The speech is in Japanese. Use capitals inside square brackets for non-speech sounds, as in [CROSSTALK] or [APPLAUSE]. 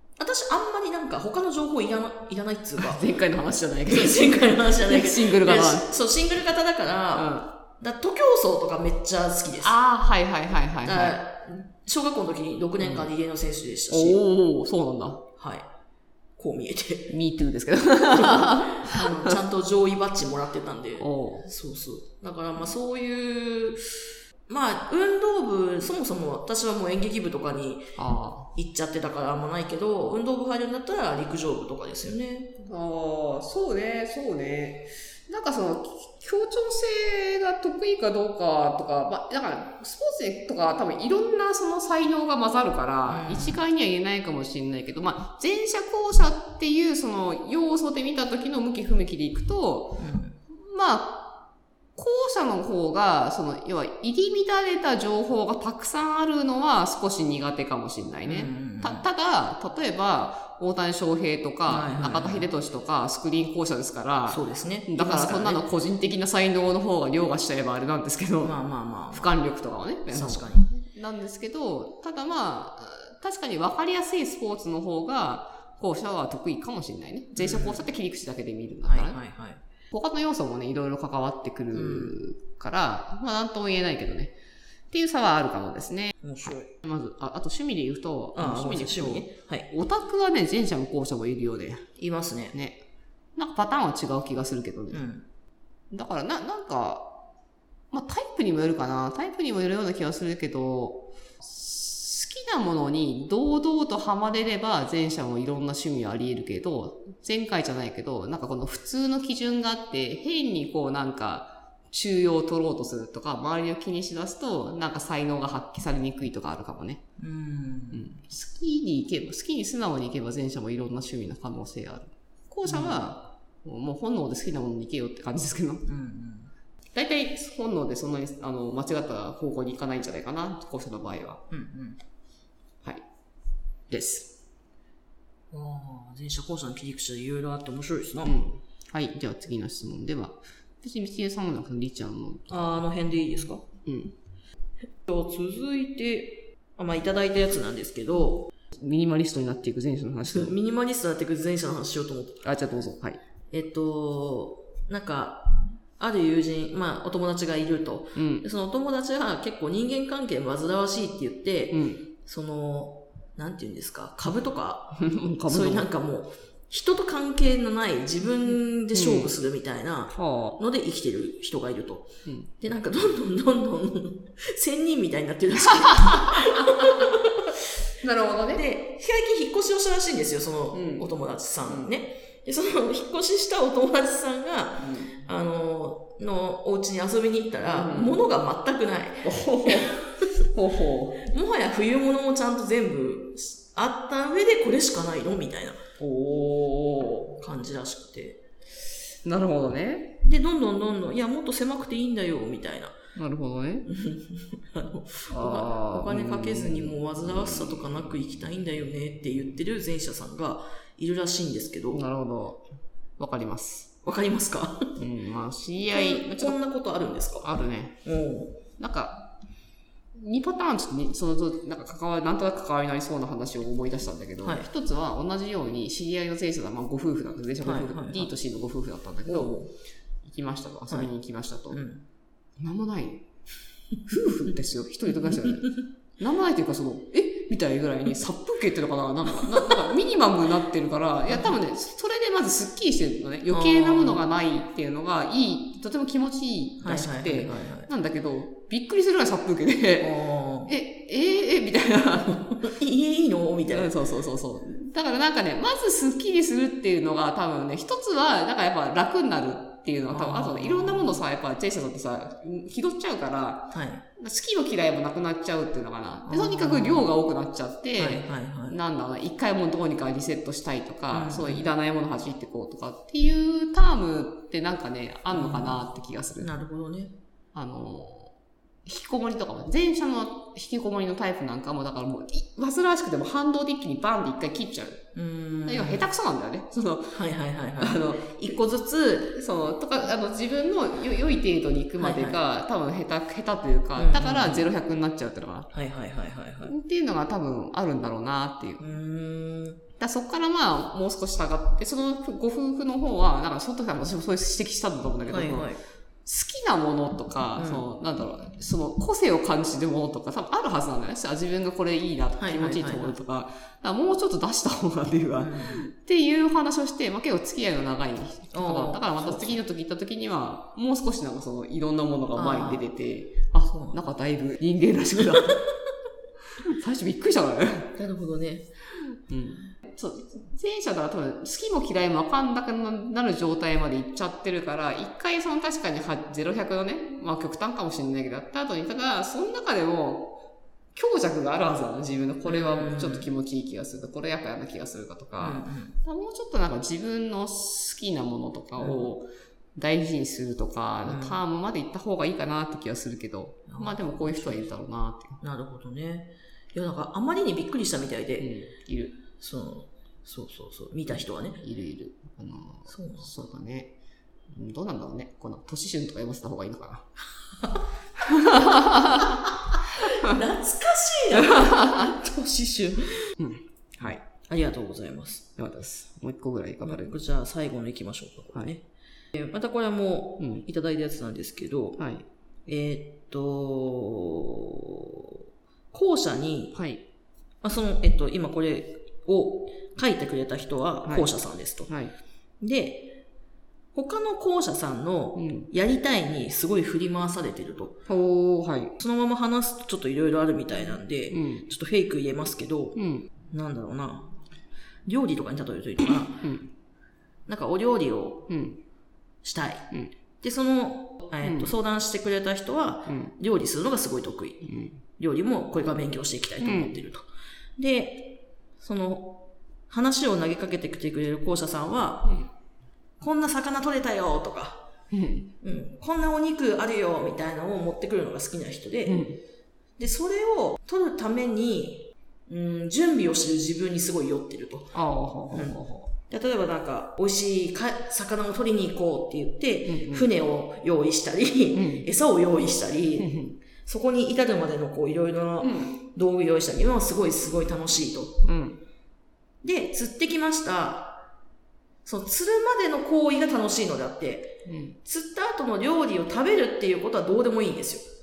私あんまりなんか他の情報いらないらないっつ [LAUGHS]、うか前回の話じゃないけ [LAUGHS] ど。前回の話じゃないけど、シングルがな。いうんや。そう、シングル型だから、あだ徒競走とかめっちゃ好きです。あ、はいはいはいはい、だはい。小学校の時に6年間リレーの選手でしたし、おおそうなんだ。はい。こう見え [LAUGHS] て、 me too ですけど。あのちゃんと上位バッジもらってたんで、おーそうそう。だからまあそういう、まあ運動部、そもそも私はもう演劇部とかにあ行っちゃってたからあんまないけど、運動部入るんだったら陸上部とかですよね。あ。ああ、そうね、そうね。なんかその、協調性が得意かどうかとか、まあ、だから、スポーツとか多分いろんなその才能が混ざるから、うん一概には言えないかもしれないけど、まあ、前者後者っていうその要素で見た時の向き不向きでいくと、まあ、後者の方が、その、要は、入り乱れた情報がたくさんあるのは少し苦手かもしれないね。た、ただ、例えば、大谷翔平とはいはいかは、い中田秀俊とか、スクリーン校舎ですから、そうですね。だからそんなのいます個人的な才能の方が凌駕しちゃえばあれなんですけらねど、まあまあまあ。俯瞰力とかはね。確かに。なんですけど、ただまあ、確かに分かりやすいスポーツの方が、校舎は得意かもしれないね。前者校舎って切り口だけで見るんだかはいらはねい。はい。他の要素もね、いろいろ関わってくるから、まあなんとも言えないけどね。っていう差はあるかもですね。面白い。まず、ああと趣味で言うと、あの趣味で趣趣味味ね。はい。オタクはね、前者も後者もいるようで、いますね。ね。なんかパターンは違う気がするけどうね。ん。だからな、なんか、まあタイプにもよるかな。タイプにもよるような気がするけど、好きなものに堂々とハマれれば前者もいろんな趣味はあり得るけど、前回じゃないけど、なんかこの普通の基準があって、変にこうなんか中央を取ろうとするとか、周りを気にしだすと、なんか才能が発揮されにくいとかあるかもね。う。うんん。好きに行けば、好きに素直に行けば前者もいろんな趣味の可能性ある。後者は、もう本能で好きなものに行けよって感じですけど。 [LAUGHS] うんうん。大体本能でそんなにあの間違った方向に行かないんじゃないかな、後者の場合は。うんうん。はい。です。ああ、前者後者の切り口でいろいろあって面白いですな。うん。はい。では次の質問では、別にみちえさんもなくてもりっちゃんの。あの辺でいいですかうん。じゃあ続いて、あまあ、いただいたやつなんですけど、ミニマリストになっていく前者の話と。ミニマリストになってくる前者の話しようと思って。あ、じゃあどうぞ。はい。えっと、なんか、ある友人、まあ、お友達がいると。うん。でそのお友達が結構人間関係煩わしいって言って、うん。その、なんて言うんですか、株とか、か [LAUGHS] そういうなんはかもう、人と関係のない自分で勝負するみたいなあ。ので生きてる人がいると。うんで、なんかどんどんどんどん、仙人みたいになってるらしなるほどくて。。で、最近引っ越しをしたらしいんですよ、そのうんお友達さんね。で、その [LAUGHS] 引っ越ししたお友達さんが、あの、のお家に遊びに行ったら、うん物が全くない。ほ [LAUGHS] ほほほもはや冬物もちゃんと全部あった上でこれしかないのみたいなお感じらしくて。ー。なるほどね。で、どんどんどんどん、いや、もっと狭くていいんだよ、みたいな。なるほど [LAUGHS] ね。あのあーお金かけずにもう煩わしさとかなく行きたいんだよねって言ってる前者さんがいるらしいんですけど、なるほど。わかります。わかりますかうん。まあ、知り合い、まあち [LAUGHS] こょっんなことあるんですとかあるね。うん。なんか、2パターン、ちょっとにその、なんか関わり、なんとなく関わりになりそうな話を思い出したんだけど、はい一、つは同じように知り合いの前者だ、まあご夫婦だった、前者ご夫婦、はいはいはい D と C のご夫婦だったんだけど、行きましたと、遊びに行きましたと。うん。なんもない。夫婦ですよ、一人と暮らしだよね。なんもないというか、その、えみたいなぐらいに殺風景っていうのかななんか、ななんかミニマムになってるから、いや、多分ね、それでまずスッキリしてるのね。余計なものがないっていうのが、いい、とても気持ちいいはいらしはくいて、はいはいなんだけど、びっくりするぐらい殺風景で、はい。え、えーえ、みたいな。あーいいいいのみたいな。うんそうそうそうそう。だからなんかね、まずスッキリするっていうのが多分ね、一つは、なんかやっぱ楽になるっていうのは多分、ああーとね、いろんなものさ、やっぱチェイサーだってさ、拾っちゃうから、はい。は好きも嫌いもなくなっちゃうっていうのかな。であーとにかく量が多くなっちゃって、いはいはい。なんだろうな、一回もうどうにかリセットしたいとか、うんそういらないもの弾いてこうとかっていうタームってなんかね、あんのかなって気がする。なるほどね。あの、引きこもりとかも、前者の引きこもりのタイプなんかも、だからもう、い煩わしくても反動で一気にバンって一回切っちゃう。うーん。要は下手くそなんだ [LAUGHS] よね。その、はいはいはいあはの、一個ずつ、その、とか、あの、自分のよ良い程度に行くまでが、多分下手、下手といううんうんうか、んだから0、100になっちゃうっていうのが、い。はいはいはいはいはい。っていうのが多分あるんだろうなっていう。うーん。だからそこからまあ、もう少し下がって、そのご夫婦の方は、なんか、外さんもそういう指摘したんだと思うんだけど、はいはい。好きなものとか、うんそのなんだろうその個性を感じるものとか多分あるはずなんだよねあ自分がこれいいなとかはい気はいは持いちいいと思うとか,、もうちょっと出した方がっていうか、うっんていう話をして、まあ、結構付き合いの長い方あだーだからまた次の時行った時にはもう少しなんかそのいろんなものが前に出ててそうなんあだなんかだいぶ人間らしくなった [LAUGHS] 最初びっくりしたからねなるほどね。そう前者だら多分好きも嫌いも分かんなくなる状態まで行っちゃってるから一回その確かには0100のねまあ極端かもしれないけどやった後にただその中でも強弱があるはずなの自分のこれはちょっと気持ちいい気がするとこれやっぱ嫌な気がするかとか,、うんうんもうちょっとなんか自分の好きなものとかを大事にするとか、うんタームまで行った方がいいかなって気はするけど、うんまあでもこういう人はいるだろうなっなるほどね。いや、なんか、あまりにびっくりしたみたいて。うで、ん、いる、その、そうそうそう、見た人はね。いるいる。あの、そうなんだそうだね。うんどうなんだろうね。この、都市春とか読ませた方がいいのかな。懐かしいな年春。はい。ありがとうございます。よかったです。もう一個ぐらい頑張る。じゃあ、最後の行きましょうか、これね。えーまたこれも、うん。いただいたやつなんですけど、はい。えーっと、後者に、はい。まあ、その、えっと、今これを書いてくれた人ははい後者さんですと。はい。で、他の後者さんのうん。やりたいにすごい振り回されてると。おー、はい。そのまま話すとちょっといろいろあるみたいなんで、うん。ちょっとフェイク入れますけど、うん。なんだろうな。料理とかに例えるといいのかな。うん。なんかお料理をうん。したい。うんで、その、えーっとうん相談してくれた人は、うん。料理するのがすごい得意。うん。料理もこれから勉強していきたいと思っていると。で、その、話を投げかけてきてくれる校舎さんは、こんな魚取れたよとか、うん。うん、こんなお肉あるよみたいなのを持ってくるのが好きな人で、うん。で、それを取るために、うん、準備をしてる自分にすごい酔ってると。ああ、ほうほうほうほで例えばなんか、美味しいか魚を取りに行こうって言って、うんうん船を用意したり、う。うん。餌を用意したり、うん。そこに至るまでのこういろいろう。なん道具用意したりはすごいすごい楽しいと。うん。で、釣ってきました。その釣るまでの行為が楽しいのであって、うん。釣った後の料理を食べるっていうことはどうでもいいんですよ。